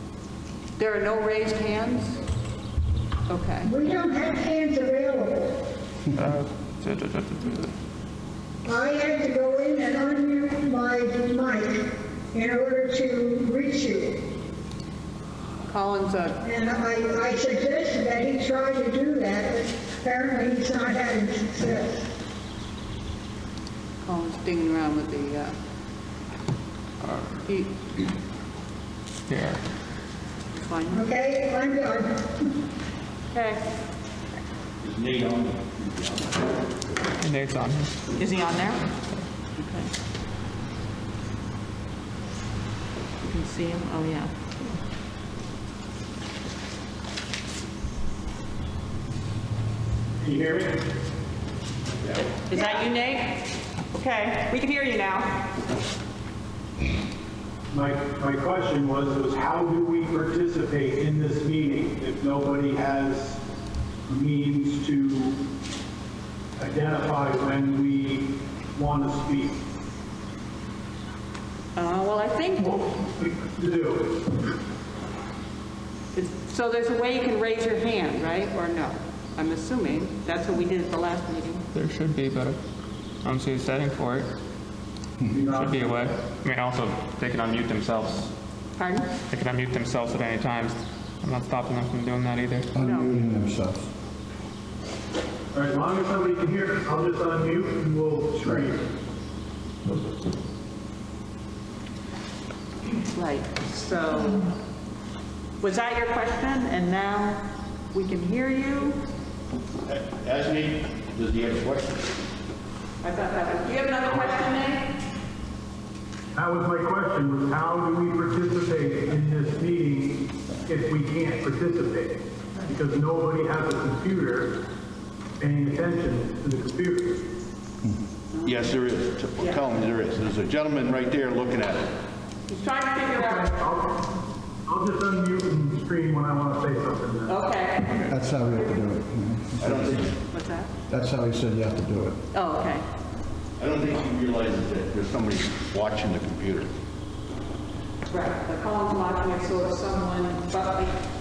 There are no raised hands? Okay. We don't have hands available. Uh, duh, duh, duh, duh, duh. I had to go in and unmute my mic in order to reach you. Colin's a, And I, I suggested that he try to do that, but apparently he's not having success. Colin's dinging around with the, uh, he, Here. fine. Okay, I'm done. Okay. Is Nate on? Nate's on. Is he on there? Okay. You can see him, oh, yeah. Can you hear me? Is that you, Nate? Okay, we can hear you now. My, my question was, was how do we participate in this meeting if nobody has means to identify when we want to speak? Uh, Well, I think, What to do? it's- so there's a way you can raise your hand, right, or no? I'm assuming, that's what we did at the last meeting. There should be, but I don't see a setting for it. Should be a way. I mean, also, they can unmute themselves. Pardon? They can unmute themselves at any time. I'm not stopping them from doing that either. unmuting themselves. All right, as long as somebody can hear, I'll just unmute and we'll screen. Right, so, was that your question? And now we can hear you? As Nate, does he have a question? I thought that was, do you have another question, Nate? That was my question, was how do we participate in this meeting if we can't participate? Because nobody has a computer paying attention to the computer. Yes, there is. T- Tell him there is. There's a gentleman right there looking at it. He's trying to figure out, I'll I'll just unmute and scream when I want to say something then. okay. That's how you have to do it. I don't think, What's that? That's how he said you have to do it. Oh, okay. I don't think he realizes that there's somebody watching the computer. Right, the Collins Lodge next door to someone, but the-